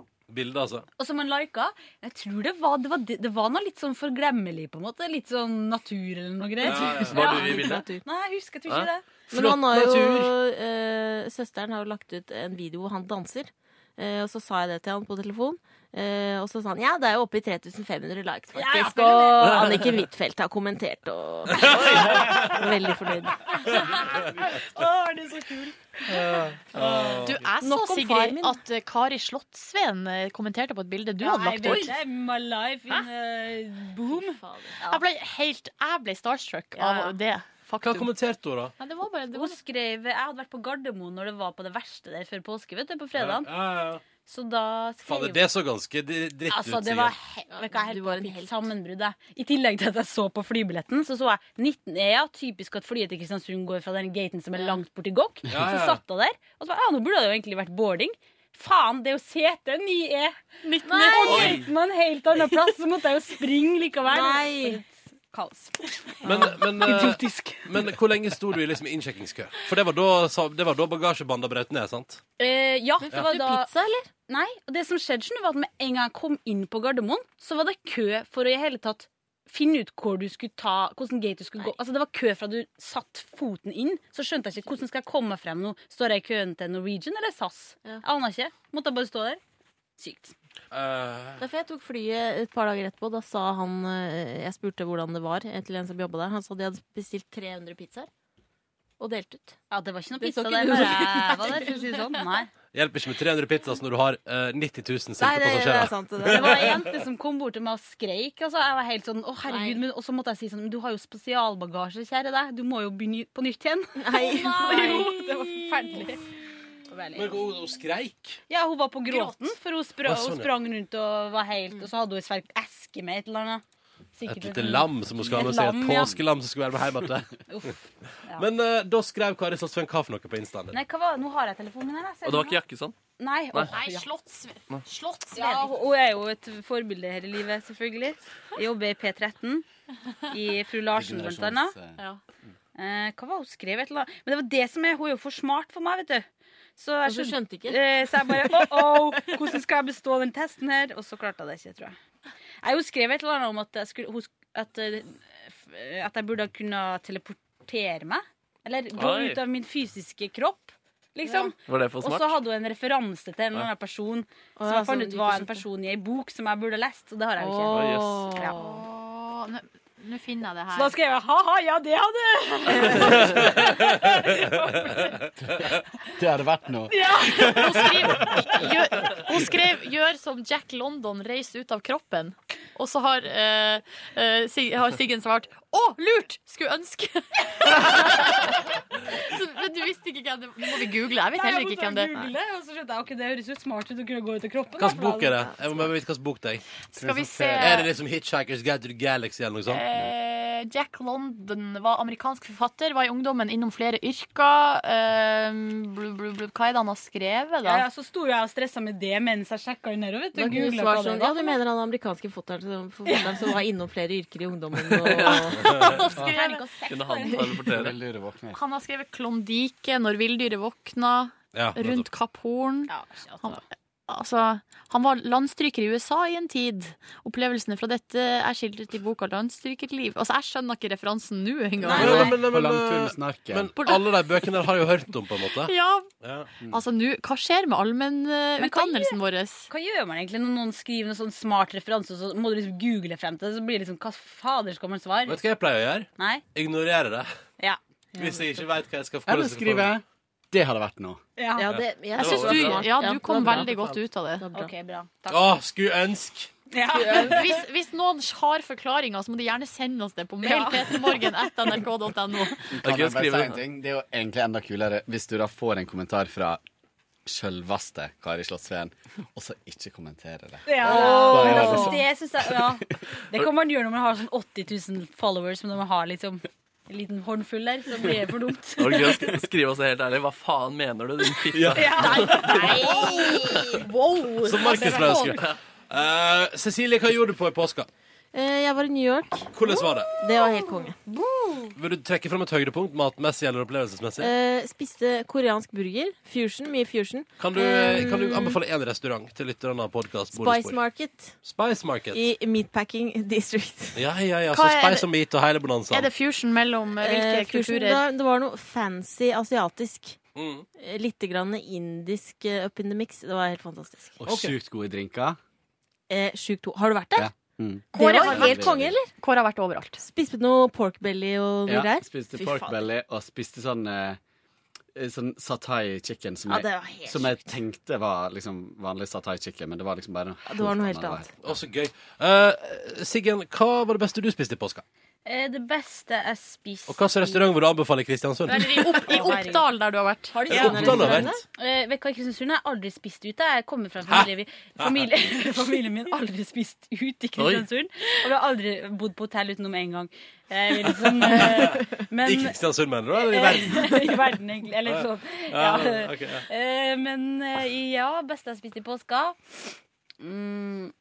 Bildet, altså. Og som han lika. Jeg tror det var, det, var, det, det var noe litt sånn forglemmelig, på en måte. Litt sånn natur eller noe greier. Ja, ja, ja. Var du i bildet? Natur. Nei, jeg husker jeg tror ikke Ja. det. Men han har jo eh, Søsteren har jo lagt ut en video hvor han danser. Eh, og så sa jeg det til han på telefon. eh, og så sa han ja, det er jo oppe i 3500 likes, faktisk. og Anniken Huitfeldt har kommentert og Veldig fornøyd. Å, det er så kul. Du, jeg så, Nok om far Sigrid, min. at eh, Kari Slottsveen eh, kommenterte på et bilde du hadde lagt Oi, ut. det er my life in a boom. Jeg ble helt Jeg ble starstruck Ja. av det. Hva kommenterte hun, da? det var bare, Hun skrev Jeg hadde vært på Gardermoen når det var på det verste der før påske, vet du, på fredag. Så da skrev Fader, det så ganske dri- dritt Altså, ut. det Sigrid. var he vet du hva, helt fikk sammenbrudd. jeg. I tillegg til at jeg så på flybilletten, så så jeg 19 EA. Typisk at flyet til Kristiansund går fra den gaten som er langt borti Gokk. Ja, ja. Så satt jeg der, og så bare, ja, nå burde det jo egentlig vært boarding. Faen, det er jo sete, ny E. Nei, og Oi. gaten var en helt annen plass, så måtte jeg jo springe likevel. Nei. Kaos. Men, men, eh, men hvor lenge sto du i liksom innsjekkingskø? For det var da, sa- det var da bagasjebanda brøt ned, sant? Eh, ja, Men det fikk var du da... pizza, eller? Nei, og det som skjedde skjønner du, var at med en gang jeg kom inn på Gardermoen, så var det kø for å i hele tatt finne ut hvor du skulle ta, hvordan gate du skulle gå. Altså, det var kø fra du satt foten inn, så skjønte jeg ikke hvordan skal jeg komme meg frem nå. Står jeg i køen til Norwegian eller SAS? Jeg aner ikke. Måtte jeg bare stå der? Sykt. Eh. Derfor jeg tok flyet et par dager etterpå. Da sa han eh, Jeg spurte hvordan det var eh, til en som jobba der. Han sa de hadde bestilt 300 pizzaer og delt ut. Ja, det var ikke noe Det så pizza ikke der du. når jeg var der, for å si det sånn. Nei. Hjelper ikke med 300 pizzas når du har eh, 90 000 sinte Nei, det- passasjerer. det er sant, Det var ei jente som kom bort til meg og skreik. Altså. Jeg var helt sånn, å herregud, men, Og så måtte jeg si sånn Men du har jo spesialbagasje, kjære deg. Du må jo begynne på nytt igjen. Nei. jo, det var forferdelig. Men hun, hun skreik. Ja, hun var på gråten, for hun, spra Å, sånn, hun ja. sprang rundt og var helt Og så hadde hun ei svær eske med et eller annet. Sikkert Et et lite lam som hun skal ha med seg. Et lam, ja. påskelam som skulle være med hjem igjen. Uff, ja. Men eh, da skrev Kari Slottsveen hva for noe på Instaen din? Nei, hva var det? Nå har jeg telefonen min her. jeg ser Og det var den ikke jakkesand? nå. Nei, Nei. åh, ja. Nei. Ja, hun er jo et forbilde her i livet, selvfølgelig. Jeg jobber i P13, i Fru Larsen blant annet. Eh, hva var det hun skrev? Et eller annet? Men det var det som er, hun er jo for smart for meg, vet du. Så jeg Og så skjønte ikke. Eh, så jeg bare oh, oh, hvordan skal jeg bestå den testen her? Og så klarte jeg det ikke, tror jeg. Jeg hun skrev et eller annet om at jeg, skulle, hun, sk- at, eh, f- eh, at jeg burde kunne teleportere meg. Eller gå Oi. ut av min fysiske kropp, liksom. Var det for Og smart? så hadde hun en referanse til en Ja. eller annen person Å, som ja, jeg fant sånn, ut du var ikke en person i ei bok som jeg burde lest. Og det har jeg jo Åh, ikke. yes. Ja. Åh, nå- Nå finner jeg det her. Så da skrev jeg ha-ha, ja, det hadde Det hadde vært noe. Ja! Hun skrev, gjør, hun skrev 'gjør som Jack London, reis ut av kroppen'. Og så har, eh, eh, Sig, har Siggen svart 'Å, lurt! Skulle ønske'. så, men du visste ikke hvem det var. Nå må vi google. Jeg vet heller ikke hvem det er. Og så skjønte jeg ok, det høres ut smart ut å kunne gå ut av kroppen. da, Hvilken for bok er det? da- Jeg må bare vite hvilken bok det er. Skal vi se. Er det liksom Hitchhiker's Guide to the Galaxy eller noe sånt? Eh, Jack London var amerikansk forfatter, var i ungdommen innom flere yrker. Eh, blu, blu, blu. Hva er det han har skrevet, da? Ja, ja, så sto jeg og stressa med det mens jeg sjekka under. og vet du, Da kunne du googlet hva svart det sånn var Ja, du for noe. mener han amerikanske forfatteren som- forfatteren som var innom flere yrker i ungdommen og Han skrev- Kunne han teleportere? Han har skrevet 'Klondyke', 'Når villdyret våkna', Ja, nettopp. 'Rundt Kapp Horn'. han, altså, han var landstryker i USA i en tid. Opplevelsene fra dette er skildret i boka 'Landstrykerliv'. Altså, jeg skjønner ikke referansen nå engang. Men- men- men- På men- langtur med snorken. Men alle de bøkene der har jeg jo hørt om, på en måte. Ja. Ja. Mm. Altså, nå, hva skjer med allmennutdannelsen vår? Hva gjør man egentlig når noen skriver noen sånn smart referanse, og så må du liksom google frem til det? Så blir det liksom Hva fader skal man svare? Vet du hva jeg pleier å gjøre? Nei? Ignorere det. Ja. Hvis jeg ikke veit hva jeg skal Eller forholde meg til. skrive 'Det hadde vært noe'. Ja. Ja, det- jeg Det var synes bra. du- Ja, Ja, du det kom var bra. veldig godt ut av det. OK, bra. Å, skulle ønske Ja. Hvis, hvis noen har forklaringer, så må de gjerne sende oss det på mail. Ja. p3morgen.nrk.no. Kan ikke jeg bare si skrive- en ting? Det er jo egentlig enda kulere hvis du da får en kommentar fra sjølveste Kari Slottsveen, og så ikke kommenterer det. Ja. Da er Men det altså, liksom- det, synes jeg, ja. det kan man gjøre når man har sånn 80 000 followers, men når man har liksom en liten håndfull der, så blir det for dumt. Det var gøy å sk- skrive oss helt ærlig. Hva faen mener du, din fitte? Wow! Som Markus Altså, pleier å skrive. Eh, Cecilie, hva gjorde du på i påska? Eh, Jeg var i New York. Hvordan var det? Det var helt konge. Vil du trekke fram et høydepunkt matmessig eller opplevelsesmessig? Eh, spiste koreansk burger. Fusion. Mye fusion. Kan du, Eh, kan du anbefale én restaurant til lytterne av podkast? Spice Market Spice Market. i Meatpacking District. Ja, ja, ja. Så Hva er Spice det- og Meat og hele bonanzaen. Er det fusion mellom eh, hvilke Eh, fusion, kulturer? da- Det var noe fancy asiatisk. Mm. Eh, Litt grann indisk eh, up in the mix. Det var helt fantastisk. Og sjukt gode drinker. Eh, Sjukt to. Har du vært der? Ja. Mm. Det Kåre var har helt vært- konge, eller? Kåre har vært overalt. Spiste noe pork belly og noe Ja, greier. spiste Fy pork faen. belly og spiste sånn eh, Sånn satai chicken som, Ja, jeg- det var helt som jeg tenkte var liksom vanlig satai chicken, men det var liksom bare noe det var noe helt annet. Å, så gøy. Eh, Siggen, hva var det beste du spiste i påska? Eh, Det beste jeg spiste Og hvilken restaurant vil du anbefale i Kristiansund? Eller i, opp, I Oppdal, der du har vært. Har de Ja, sånne Oppdal har restauranter? Eh, vet du hva, i Kristiansund har jeg aldri spist ute. Jeg kommer fra en familie, vi- familie Familien min har aldri spist ute i Kristiansund. Og vi har aldri bodd på hotell utenom én gang. Eh, vi liksom, eh, men I Kristiansund, mener du? Eller i verden? I verden, egentlig. Eller sånn. Ja. Ja, ok, ja. Eh, Men eh, ja, beste jeg spiste i påska mm.